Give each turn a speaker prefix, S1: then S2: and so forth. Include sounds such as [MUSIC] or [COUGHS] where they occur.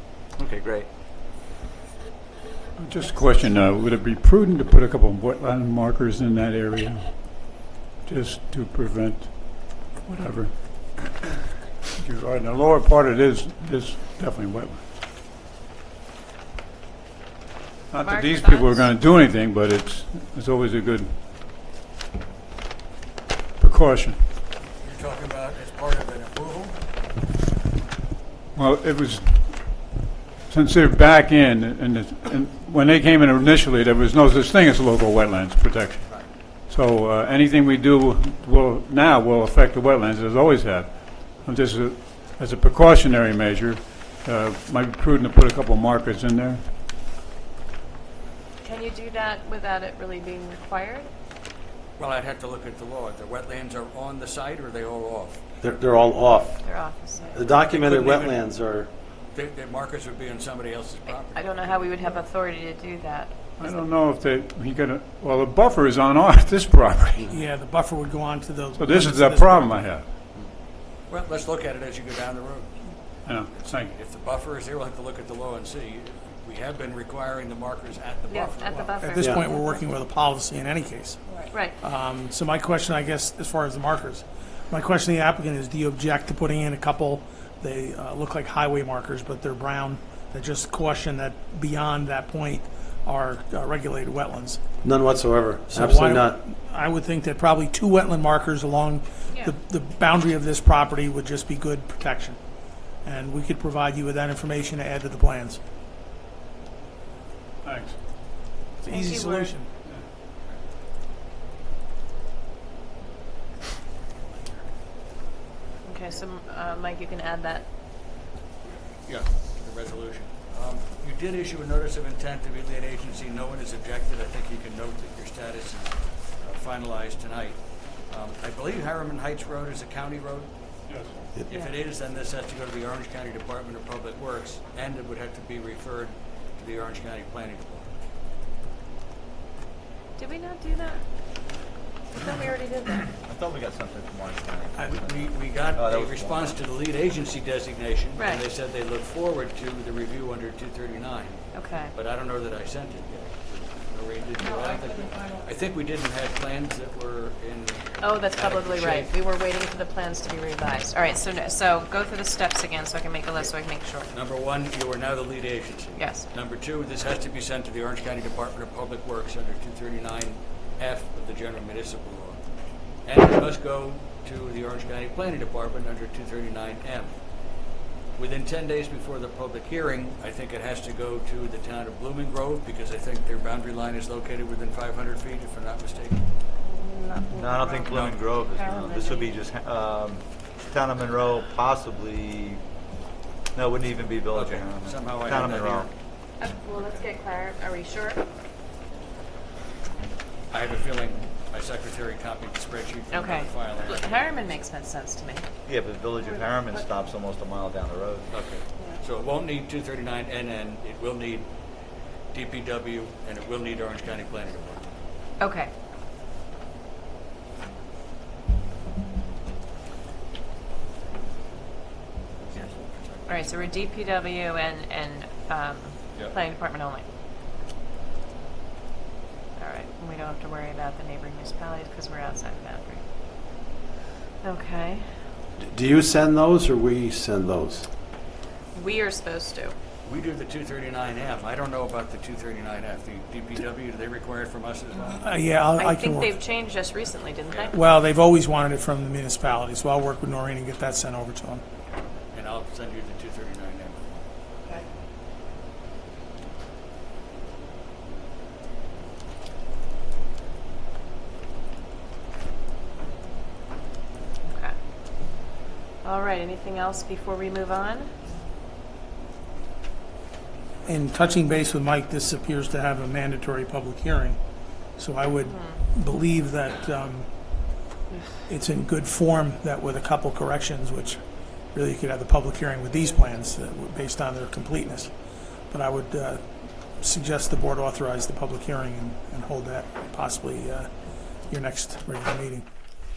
S1: Okay, great.
S2: Just a question, uh, would it be prudent to put a couple of wetland markers in that area? Just to prevent whatever? You are in the lower part, it is, is definitely wetland. Not that
S3: Mark,
S2: these people are
S3: thoughts?
S2: gonna do anything, but it's, it's always a good precaution.
S4: You're talking about as part of an approval?
S2: Well, it was, since they're back in, and, it's- and when they came in initially, there was no such thing as local wetlands protection. So, uh, anything we do will, now will affect the wetlands, as always have. And just a- as a precautionary measure, uh, might be prudent to put a couple markers in there.
S3: Can you do that without it really being required?
S4: Well, I'd have to look at the law. The wetlands are on the site or are they all off?
S1: They're, they're all off.
S3: Their office.
S1: The documented
S4: Couldn't even-
S1: wetlands are,
S4: The, the markers would be on somebody else's
S3: I
S4: property.
S3: don't know how we would have authority to do that.
S2: I don't know if they, he got a, well, the buffer is on [LAUGHS] our, this property,
S5: Yeah, the buffer would go on to the.
S2: so this is the problem I have.
S4: Well, let's look at it as you go down the road.
S2: Yeah, thank you.
S4: If the buffer is there, we'll have to look at the law and see. We have been requiring the markers at the
S3: Yeah,
S4: buffer.
S3: at the
S5: At
S3: buffer.
S5: this
S1: Yeah.
S5: point, we're working with a policy in any case.
S3: Right.
S5: Um, So my question, I guess, as far as the markers, my question to the applicant is, do you object to putting in a couple, they uh, look like highway markers, but they're brown, that just caution that beyond that point are uh, regulated wetlands?
S1: none whatsoever,
S5: So why-
S1: absolutely not.
S5: I would think that probably two wetland markers along
S3: Yeah.
S5: the, the boundary of this property would just be good protection. And we could provide you with that information to add to the plans.
S2: Thanks.
S5: It's an
S3: Thank
S5: easy
S3: you, Lord.
S5: solution.
S3: Okay, so uh, Mike, you can add that.
S4: Yeah, the resolution. Um, You did issue a notice of intent to the lead agency. No one has objected. I think you can note that your status is uh, finalized tonight. Um, I believe Harriman Heights Road is a county road. If it is, then this has to go to the Orange County Department of Public Works, and it would have to be referred to the Orange County Planning Department.
S3: Did we not do that? I thought we already did that.
S6: I thought we got something from Orange
S4: I-
S6: County.
S4: We, we got
S6: Oh, that
S4: a
S6: was
S4: response to the lead agency designation,
S3: Right.
S4: and they said they look forward to the review under 239,
S3: [COUGHS] Okay.
S4: but I don't know that I sent it yet. Maureen, did you? I think we- I think we didn't have plans that were in.
S3: Oh, that's probably
S4: adequate
S3: right.
S4: shape.
S3: We were waiting for the plans to be revised. All right, so, no- so go through the steps again so I can make a list so I can make sure.
S4: Number one, you are now the lead agency.
S3: Yes.
S4: Number two, this has to be sent to the Orange County Department of Public Works under 239F of the General Municipal Law. And it must go to the Orange County Planning Department under 239M. Within 10 days before the public hearing, I think it has to go to the town of Blooming Grove because I think their boundary line is located within 500 feet, if I'm not mistaken.
S6: No, I don't think Blooming Grove is, no. This would be just, um, town of Monroe, possibly, no, it wouldn't even be Village of
S4: Okay,
S6: Harriman.
S4: somehow I
S6: Town of
S4: had that
S6: Monroe.
S4: here.
S3: Uh, Well, let's get Claire. Are we sure?
S4: I have a feeling my secretary copied the spreadsheet from
S3: Okay.
S4: another file.
S3: Look, Harriman makes no sense to me.
S6: Yeah, but Village of Harriman stops almost a mile down the road.
S4: Okay, so it won't need 239 NN, it will need DPW, and it will need Orange County Planning Department.
S3: Okay. All right, so we're DPW and, and um,
S4: Yep.
S3: planning department only. All right, and we don't have to worry about the neighboring municipalities because we're outside the boundary. Okay,
S1: Do you send those or we send those?
S3: we are supposed to.
S4: We do the 239M, I don't know about the 239F, the DPW, do they require it from us as well?
S5: Uh, Yeah, I'll-
S3: I
S5: I can
S3: think
S5: work.
S3: they've changed just recently, didn't they?
S5: Well, they've always wanted it from the municipality, so I'll work with Noreen and get that sent over to them.
S4: And I'll send you the 239M.
S3: Okay. All right, anything else before we move on?
S5: In touching base with Mike, this appears to have a mandatory public hearing, so I would
S3: Hmm.
S5: believe that um, it's in good form that with a couple corrections, which really you could have the public hearing with these plans that were based on their completeness. But I would uh, suggest the board authorize the public hearing and- and hold that possibly uh, your next regular meeting.